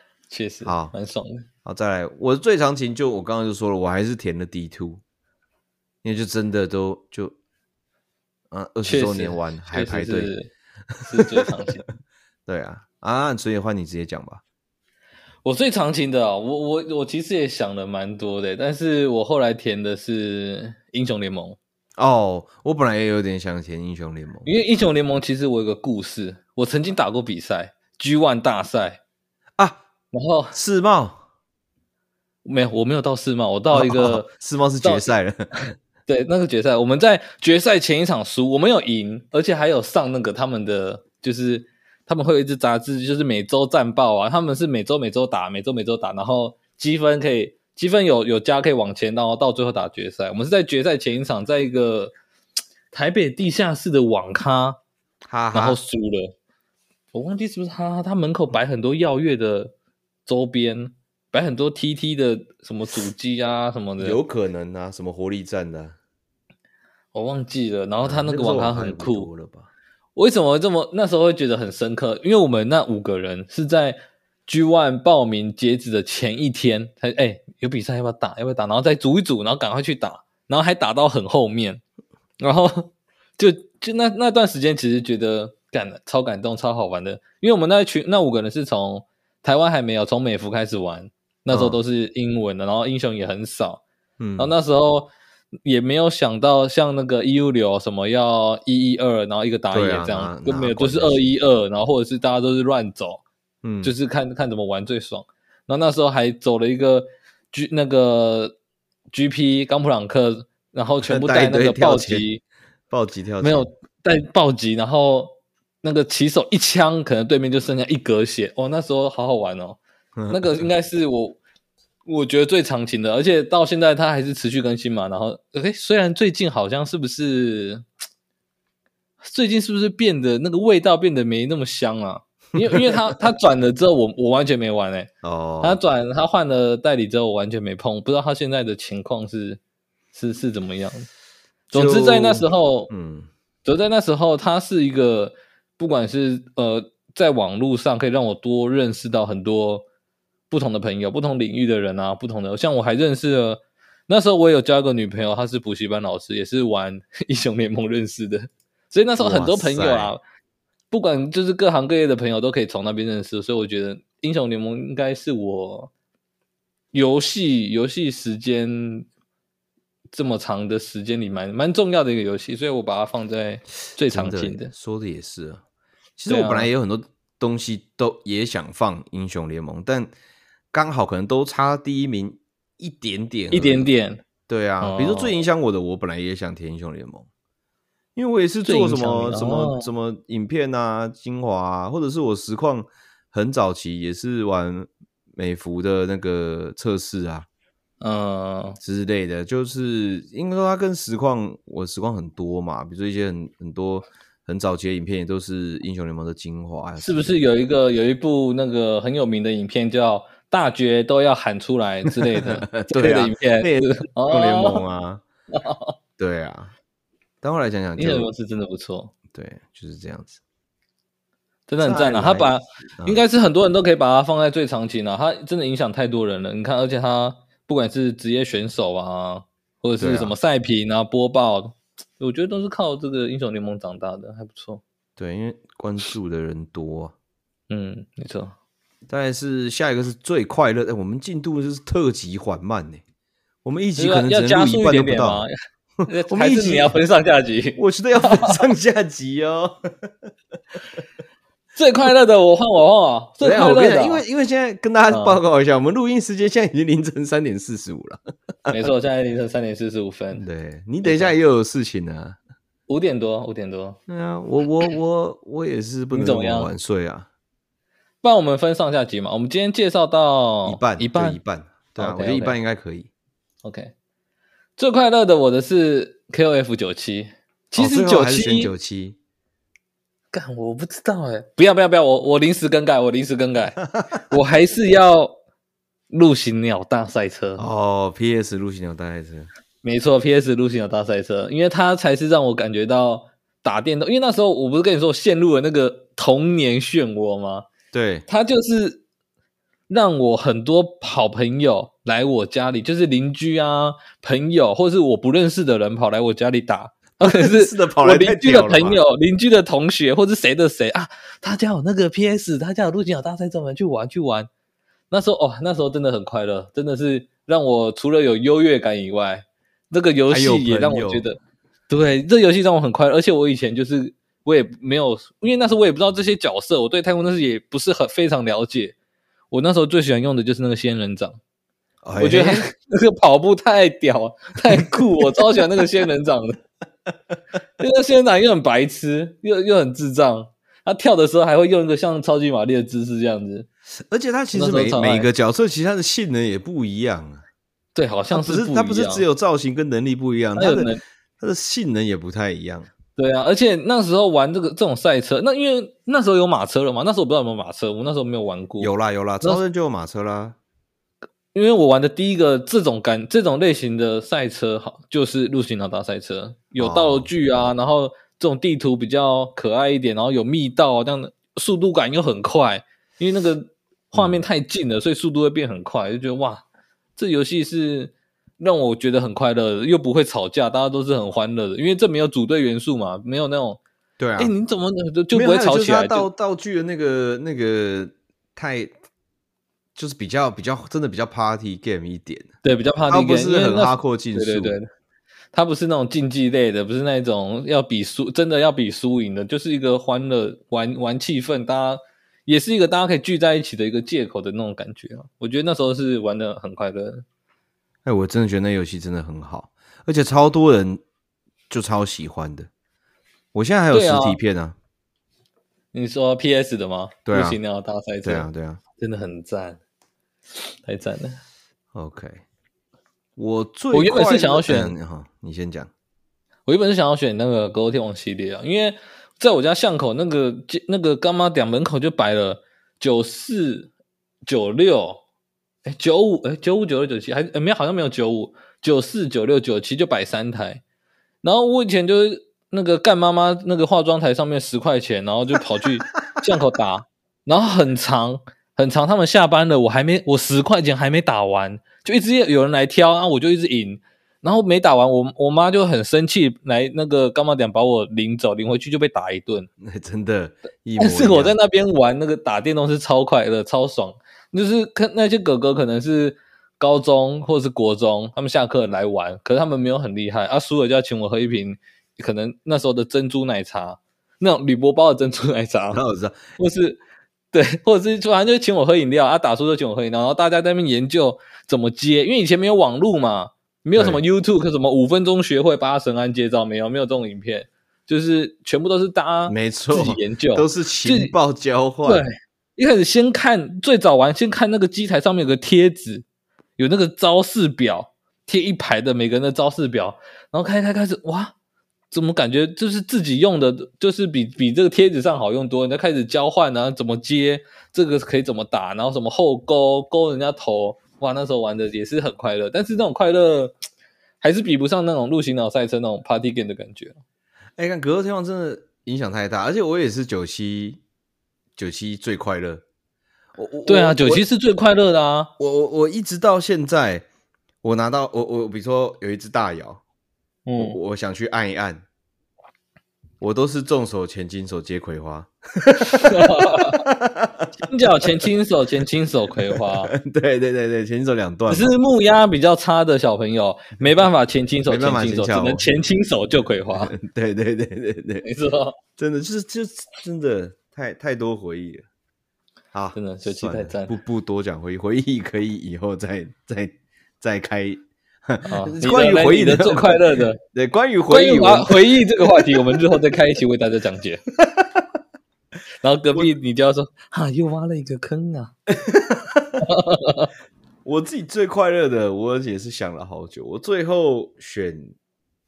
确实好蛮爽的。好，再来，我最长情就我刚刚就说了，我还是填了 D two，因为就真的都就，啊，二十确周实年完还确排实队，是是最 常情。对啊，啊，所以换你直接讲吧。我最常情的、啊，我我我其实也想了蛮多的，但是我后来填的是英雄联盟，哦，我本来也有点想填英雄联盟，因为英雄联盟其实我有个故事，我曾经打过比赛 G One 大赛，啊，然后世贸没有我没有到世贸，我到一个、哦世贸是决赛了，对那个决赛，我们在决赛前一场输，我们有赢，而且还有上那个他们的就是他们会有一支杂志，就是每周战报啊，他们是每周每周打，每周每周打，然后积分可以积分有有加可以往前，然后到最后打决赛。我们是在决赛前一场，在一个嘖台北地下室的网咖，哈然哈，后输了。我忘记是不是他，他门口摆很多耀月的周边，摆很多 TT 的什么主机啊什么的，有可能啊，什么活力战的啊，我忘记了。然后他那嗯个时候网咖我还很蛮酷，多了吧？为什么这么那时候会觉得很深刻？因为我们那五个人是在 G One 报名截止的前一天，才哎、有比赛要不要打？要不要打？然后再组一组，然后赶快去打，然后还打到很后面，然后 就就那那段时间其实觉得感超感动、超好玩的，因为我们那一群那五个人是从台湾还没有从美服开始玩，那时候嗯都是英文的，然后英雄也很少，嗯，然后那时候也没有想到像那个 EU 流什么要一一二，然后一个打野对啊这样，哪都没有，哪管就是这二些一二，然后或者是大家都是乱走，嗯就是看看怎么玩最爽。然后那时候还走了一个 G 那个 GP 冈普朗克，然后全部 带一带那堆个跳暴钱击，暴击跳没有起带暴击，然后那个起手一枪，可能对面就剩下一格血。哦，那时候好好玩哦。 来，那个应该是我我觉得最长情的，而且到现在它还是持续更新嘛。然后，诶，虽然最近好像是不是最近是不是变得那个味道变得没那么香啊？因为因 为它它转了之后我，我完全没玩诶、哦，它转它换了代理之后，我完全没碰，不知道它现在的情况是是是怎么样。总之，在那时候，嗯，就在那时候，它是一个不管是呃，在网络上可以让我多认识到很多不同的朋友、不同领域的人啊，不同的像我还认识了。那时候我有交一个女朋友，她是补习班老师，也是玩 英雄联盟认识的，所以那时候很多朋友哇啊，不管就是各行各业的朋友都可以从那边认识，所以我觉得英雄联盟应该是我游戏游戏时间这么长的时间里蛮蛮重要的一个游戏，所以我把它放在最常真见的的耶。说的也是啊。其实对我啊本来也有很多东西都也想放英雄联盟，但刚好可能都差第一名一点点，一点。点，对啊，哦比如说最影响我的，我本来也想填英雄联盟，因为我也是做什最影响么你什么哦什么影片啊、精华啊，或者是我实况很早期也是玩美服的那个测试啊嗯之类的，就是应该说它跟实况，我实况很多嘛，比如说一些很很多很早期的影片也都是英雄联盟的精华啊，是不是有一个有一部那个很有名的影片叫《大绝都要喊出来》之类的之 类对啊的影片？那也是英雄联盟哦，啊？对 啊，但后来想想英雄联就盟是真的不错。对，就是这样子。真的很赞啊！再来他把、嗯应该是很多人都可以把它放在最长期啊，他真的影响太多人了。你看，而且他不管是职业选手啊，或者对是啊什么赛评啊、播报，我觉得都是靠这个英雄联盟长大的，还不错。对，因为关注的人多、啊。嗯，没错。当然是下一个是最快乐的、哎我们进度就是特级缓慢呢、我们一集就可是啊能要只能加录速一一半都点不点到嘛。， 我们还一是集你要分上下集。 我觉得要分上下集哦。最快乐的我换我换我，最对啊，快我跟乐你的哦讲，因为因为现在跟大家嗯报告一下，我们录音时间现在已经凌晨三点四十五 了。啊 没错，现在凌晨三点四十五分，对你等一下也有事情啊。五点多五点多，对啊，我我我我也是不能你怎那么样么晚睡啊，不然我们分上下集嘛。我们今天介绍到一半哦对一一半哦半，对啊， OK，我觉得一 OK 半应该可以。 ，OK。最快乐的我的是 KOF 九七，其哦实最后九还是选七、九七，干我不知道哎、不要不要不要，我我临时更改，我临时更 改，我还是要陆行鸟大赛车。哦，PS 陆行鸟大赛车，没错，PS 陆行有大赛车，因为它才是让我感觉到打电动。因为那时候我不是跟你说我陷入了那个童年漩涡吗？对，它就是让我很多好朋友来我家里，就是邻居啊、朋友，或是我不认识的人跑来我家里打。或者是是的跑来我邻太居的屌了吧朋友、邻居的同学，或是谁的谁啊，他家有那个 PS，他家有陆行鸟大赛车，我们去玩去玩。那时候哦，那时候真的很快乐，真的是让我除了有优越感以外，这个游还有戏也让朋友我觉得，对，这游戏让我很快乐。而且我以前就是我也没有，因为那时候我也不知道这些角色，我对太空战士也不是很非常了解。我那时候最喜欢用的就是那个仙人掌，哎我觉得 他那个跑步太屌太酷，我超喜欢那个仙 人掌的。因为那仙人掌又很白痴，又又很智障，他跳的时候还会用一个像超级玛丽的姿势这样子。而且他其那实时候每超爱每个角色其实他的性能也不一样啊，对，好像他不是他不是一样只有造型跟能力不一样，他他有的能他的性能也不太一样。对啊，而且那时候玩这个这种赛车，那因为那时候有马车了嘛，那时候我不知道有没有马车，我那时候没有玩过。有，啦有啦，超人就有马车啦，因为我玩的第一个这种感这种类型的赛车，好就是陆行鸟大赛车，有道具啊，然后这种地图比较可爱一点，然后有密道啊这样的，速度感又很快，因为那个画面太近了，所以速度会变很快，就觉得哇，这游戏是。让我觉得很快乐的，又不会吵架，大家都是很欢乐的，因为这没有组队元素嘛，没有那种对啊，哎、你怎么就就没不有还会有吵就是起他来？就道道具的那个那个太就是比较比较真的比较 party game 一点，对，比较怕他那不个，因是为很那哈阔对竞速，对对，他不是那种竞技类的，不是那种要比输，真的要比输赢的，就是一个欢乐玩玩气氛，大家也是一个大家可以聚在一起的一个借口的那种感觉啊。我觉得那时候是玩的很快乐的，哎，我真的觉得那游戏真的很好，而且超多人就超喜欢的。我现在还有对实啊体片啊，你说 PS 的吗？对啊陆行鸟大赛车，对啊，对啊。真的很赞，太赞了。 OK，我最我原本是快想要乐选嗯好，你先讲。我原本是想要选那个《格斗天王》系列啊，因为在我家巷口那个街那个干妈店门口就摆了九四、九六、哎九五、哎九五、九六、九七，还诶没有，好像没有九五、九四、九六、九七就摆三台。然后我以前就是那个干妈妈那个化妆台上面十块钱，然后就跑去巷口打，然后很长很长，他们下班了，我还没我十块钱还没打完，就一直有人来挑啊，我就一直赢。然后没打完，我我妈就很生气，来那个干妈点把我领走，领回去就被打一顿。那真的，一模但是我一在样那边玩那个打电动是超快乐、超爽，就是看那些哥哥可能是高中或是国中，他们下课来玩，可是他们没有很厉害啊，输了就要请我喝一瓶可能那时候的珍珠奶茶，那种铝箔包的珍珠奶 茶，然后我知道，或是对，或者是反正就请我喝饮料啊，打输就请我喝饮料，然后大家在那边研究怎么接，因为以前没有网络嘛，没有什么 YouTube 什么五分钟学会八神庵接招，没有没有这种影片，就是全部都是大家没错自己研究，都是自情己报交换。对，一开始先看最早玩，先看那个机台上面有个贴纸，有那个招式表，贴一排的每个人的招式表，然后开开开始，哇，怎么感觉就是自己用的，就是比比这个贴纸上好用多？你就开始交换啊，怎么接这个可以怎么打，然后什么后勾勾人家头，哇，那时候玩的也是很快乐，但是那种快乐还是比不上那种陆行鸟赛车那种 party game 的感觉。哎，看《格斗天王》真的影响太大，而且我也是九七九七最快乐。我我对啊，我九七是最快乐的啊。我我我一直到现在，我拿到我我比如说有一只大摇，我嗯，我想去按一按，我都是重手前金手接葵花， 金角哦前轻手，前轻手葵花。对对对对，前金手两段只嘛，是木鸭比较差的小朋友，没办法前轻手，没前办法轻手，前只翘能前轻手救葵 花。对对对对对，没错，真的就是就是真的太太多回忆了。好，真的九七算了太赞不不多讲回忆，回忆可以以后再再再开。，啊你的关于嘞回忆你的最快乐的，对，关于 关回忆于我啊们，回忆这个话题，我们日后再开一期为大家 讲解。然后隔壁你就要说啊，又挖了一个坑啊！我自己最快乐的，我也是想了好久，我最后选